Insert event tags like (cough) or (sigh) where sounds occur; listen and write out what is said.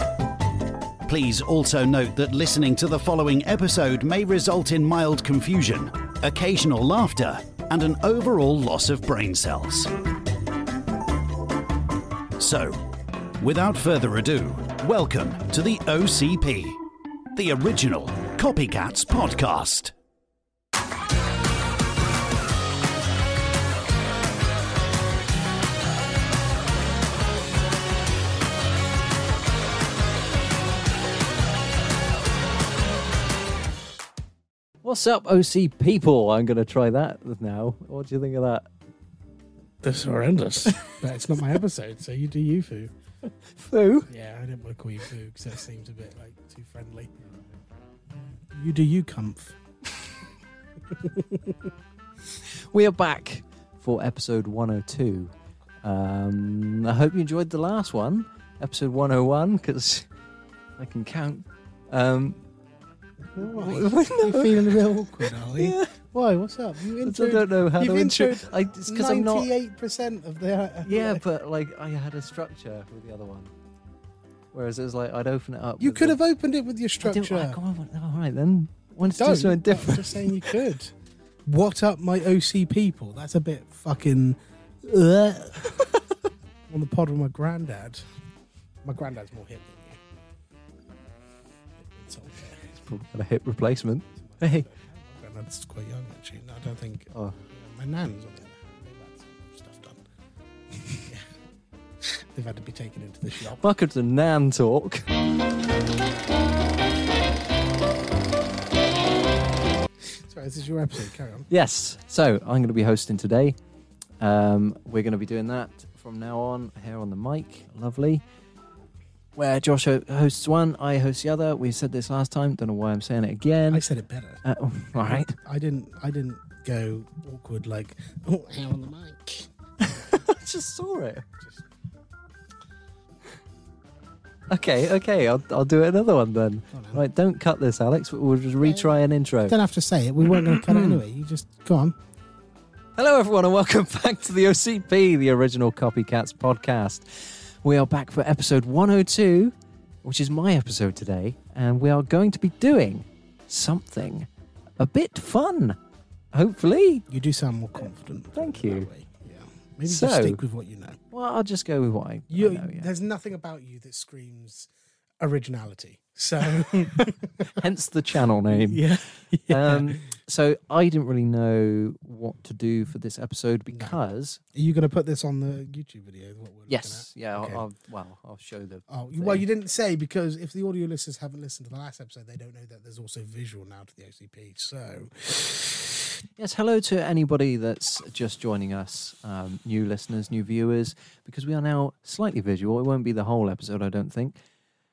Please also note that listening to the following episode may result in mild confusion, occasional laughter, and an overall loss of brain cells. So, without further ado, welcome to the OCP, the original Copycats podcast. What's up, OC people? I'm going to try that now. What do you think of that? That's horrendous. (laughs) but it's not my episode, so you do you, Foo. (laughs) Foo? Yeah, I didn't want to call you Foo because that seems a bit like too friendly. You do you, comf. (laughs) We are back for episode 102. Um, I hope you enjoyed the last one, episode 101, because I can count. Um, Why? (laughs) You're feeling a bit awkward, are you? yeah, Why? What's up? You I don't know how you've to intro. introed I, it's because I'm not. ninety-eight percent of the. uh, Yeah, but like I had a structure with the other one. Whereas it was like I'd open it up. you with could the- have opened it with your I didn't- structure. I- come on, all right then. Wanted to do Don't. something I'm different. just saying you could. What up, my OC people? That's a bit fucking. uh, on the pod with my granddad. My granddad's more hip than you. It's okay. Probably got a hip replacement. Hey. (laughs) My granddad's quite young, actually. No, I don't think. Oh, My nan's on the They've had to be taken into the shop. welcome to Nan Talk. Sorry, this is your episode. Carry on. Yes. So I'm going to be hosting today. Um, we're going to be doing that from now on here on the mic. Lovely. Where Josh ho- hosts one, I host the other. We said this last time. Don't know why I'm saying it again. I said it better. Uh, (laughs) all right. I didn't. I didn't go awkward like, oh, how on the mic. (laughs) I just saw it. Okay, okay. I'll, I'll do another one then. Right, don't cut this, Alex. We'll just retry an intro. Don't have to say it. We weren't going to cut it hmm. anyway. You just go on. Hello, everyone, and welcome (laughs) back to the OCP, the original Copycats podcast. We are back for episode 102, which is my episode today, and we are going to be doing something a bit fun. Hopefully. You do sound more confident. Thank that you. way. Maybe So- just stick with what you know. Well, I'll just go with what I, You, I know. Yeah. There's nothing about you that screams originality. So (laughs) (laughs) Hence the channel name. (laughs) yeah, yeah. Um, so I didn't really know what to do for this episode because Are you going to put this on the YouTube video? Yes, yeah, Okay. I'll, I'll well, I'll show the Oh, you- well, you didn't say because if the audio listeners haven't listened to the last episode, they don't know that there's also visual now to the OCP. So, Yes, hello to anybody that's just joining us, um, new listeners, new viewers, because we are now slightly visual. It won't be the whole episode, I don't think,